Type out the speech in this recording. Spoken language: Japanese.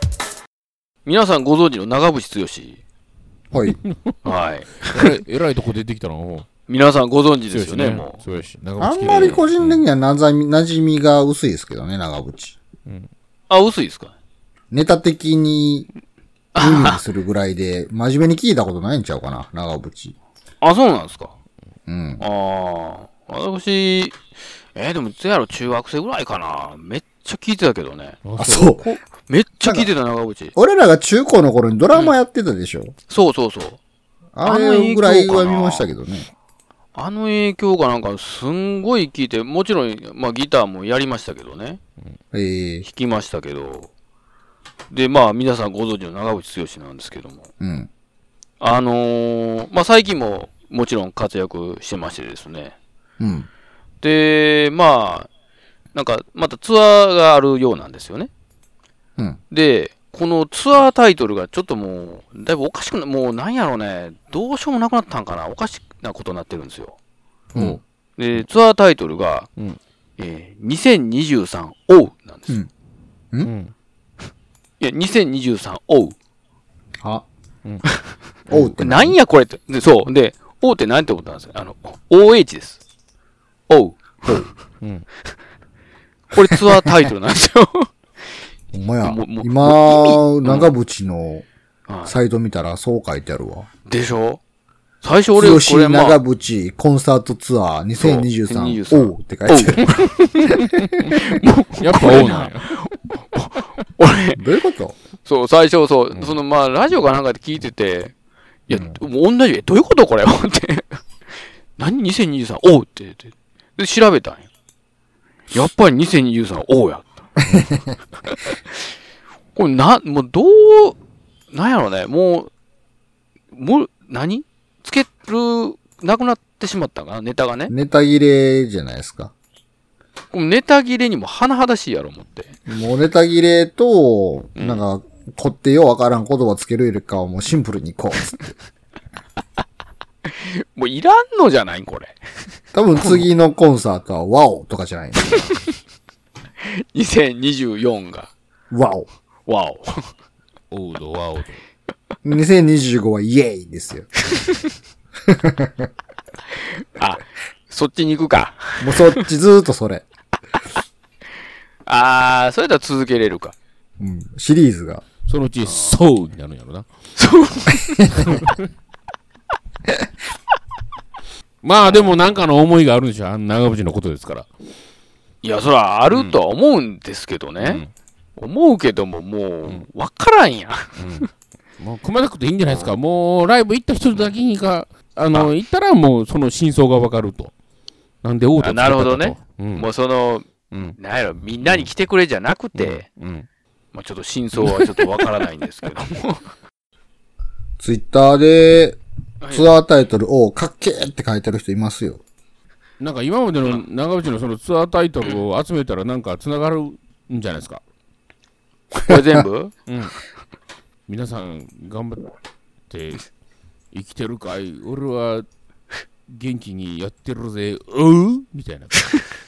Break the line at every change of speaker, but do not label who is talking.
皆さんご存知の長渕
はい。
剛。はい。
えらいえらいとこ出てきたの。
皆さんご存知ですよね、
強い
もう。
強いし。長
あ
渕
ん
綺麗
まり個人的にはなざみ馴染みが薄いですけどね、長渕。
あ、薄いですか
ネタ的に耳にするぐらいで、真面目に聞いたことないんちゃうかな、長渕。
あ、そうなんですか。
うん。
ああ、私、えーでも、いつやろ、中学生ぐらいかな。めっちゃ聞いてたけどね。
あ、そう。
めっちゃ聞いてた、長渕。
俺らが中高の頃にドラマやってたでしょ。
そうそうそう。
あれぐらいは見ましたけどね。
あの影響かなんか、すんごい聞いて、もちろん、まあ、ギターもやりましたけどね。
ええ
弾きましたけど。で、まあ、皆さんご存知の長渕剛なんですけども。
うん。
あのーまあ、最近も、もちろん活躍してましてですね。
うん。
で、まあ、なんか、またツアーがあるようなんですよね。
うん。
で、このツアータイトルがちょっともう、だいぶおかしくな、もうなんやろうね、どうしようもなくなったんかな、おかしなことになってるんですよ。
うん。
で、ツアータイトルが、
うん
えー2023オウなんです。
うん
うん。
いや、2023オウ。
は
うん。
おうって
なんやこれって。で、そう。で、オウって何ってことなんですよ。あの、OH です。オウ。
うん。
これツアータイトルなんですよ。
ほんまや
もも。
今、長渕の
は
サイト見たらそう書いてあるわ。
いでしょ最初俺、
俺、
こ
吉
れ、ま
長
あ、
渕コンサートツアー2023
2023
おうって書いてある。
やっぱ王なんや。
俺、
どういうこと
そう、最初、そう、その、まあ、ラジオかなんかで聞いてて、いや、もう同じ、えどういうことこれって。 何 ?2023、おうって言って。で、調べたんや。やっぱり2023、おうやった。 これ、な、もう、どう、なんやろね、もう、もう、何つける、なくなってしまったんかな、ネタがね。
ネタ切れじゃないですか。
このネタ切れにも甚だしいやろ、思って。
もうネタ切れと、なんか、こってようわからん言葉つけるよりかはもうシンプルにいこうっつって。
もう、いらんのじゃないこれ。
多分次のコンサートはワオとかじゃないの。
2024が、
ワオ。
わお。
王と和王と。
2025はイエイですよ。
あ、そっちに行くか。
もうそっちずーっとそれ。
あー、それだったら続けれるか。
うん。シリーズが。
そのうち、そうになるんやろな。
そう。
まあでもなんかの思いがあるんでしょ。あの長渕のことですから。
いや、そらあるとは思うんですけどね。思うけども、もう、わからんやん。
もう組まなくていいんじゃないですか。もうライブ行った人だけにか、あの、行ったらもうその真相がわかると。なんで王と
あなるほどね。
うん。
もうその、
うん。
なんやろ、みんなに来てくれじゃなくて、
うん。
まあちょっと真相はちょっとわからないんですけど も。
ツイッターで、ツアータイトルをかっけーって書いてる人います よ。
なんか今までの長渕のそのツアータイトルを集めたらなんか繋がるんじゃないですか。
これ全部
皆さん頑張って生きてるかい俺は元気にやってるぜううみたいな